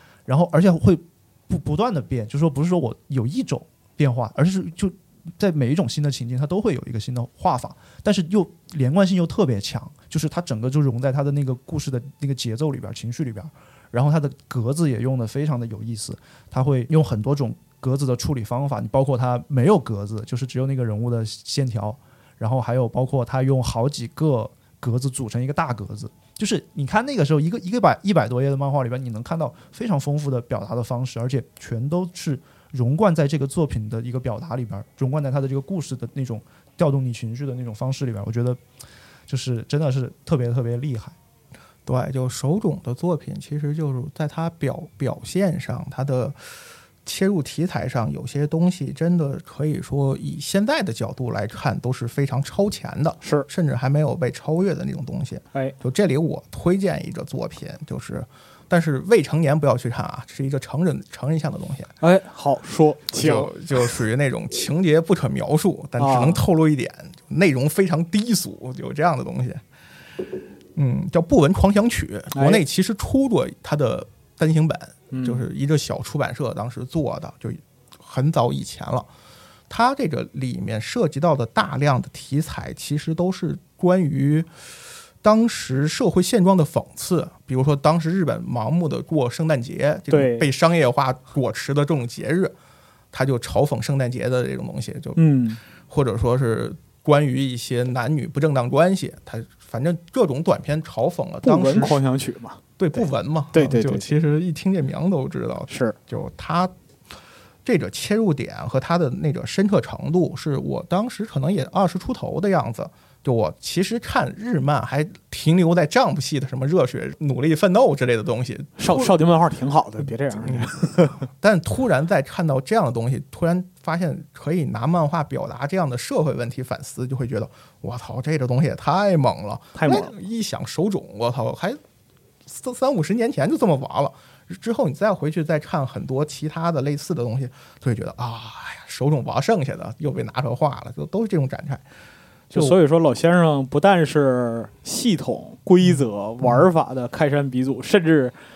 然后而且会不不断的变，就是说不是说我有一种变化，而是就在每一种新的情境，它都会有一个新的画法，但是又连贯性又特别强，就是它整个就融在它的那个故事的那个节奏里边、情绪里边，然后它的格子也用的非常的有意思，它会用很多种格子的处理方法，你包括它没有格子，就是只有那个人物的线条，然后还有包括它用好几个格子组成一个大格子。就是你看那个时候一个一个百一百多页的漫画里边，你能看到非常丰富的表达的方式，而且全都是融贯在这个作品的一个表达里边儿，融贯在他的这个故事的那种调动你情绪的那种方式里边儿，我觉得就是真的是特别特别厉害。对，就手冢的作品，其实就是在他表表现上，他的切入题材上，有些东西真的可以说以现在的角度来看都是非常超前的，是甚至还没有被超越的那种东西。哎就这里我推荐一个作品，就是，但是未成年不要去看啊，是一个成人成人向的东西，哎好说，请就就属于那种情节不可描述，但只能透露一点，就内容非常低俗，有这样的东西。嗯，叫《不闻狂想曲》，哎国内其实出过它的单行本，嗯就是一个小出版社当时做的，就很早以前了。它这个里面涉及到的大量的题材，其实都是关于当时社会现状的讽刺，比如说当时日本盲目的过圣诞节，这对种被商业化裹持的这种节日，他就嘲讽圣诞节的这种东西，就嗯或者说是关于一些男女不正当关系，他反正各种短片嘲讽了不当时闻狂想曲嘛，对不文嘛，啊对对对就对其实一听这名都知道，是就他这个切入点和他的那个深刻程度，是我当时可能也二十出头的样子。就我其实看日漫还停留在丈夫系的什么热血、努力奋斗之类的东西，少少年漫画挺好的，别这嗯样，但突然在看到这样的东西，突然发现可以拿漫画表达这样的社会问题反思，就会觉得我操，这个东西也太猛了！太猛了那一想手冢，我操，还三三五十年前就这么玩了。之后你再回去再看很多其他的类似的东西，就会觉得啊，哎呀，手冢玩剩下的又被拿出来画了，就都是这种感慨。就所以说老先生不但是系统、规嗯则、玩法的开山鼻祖，甚至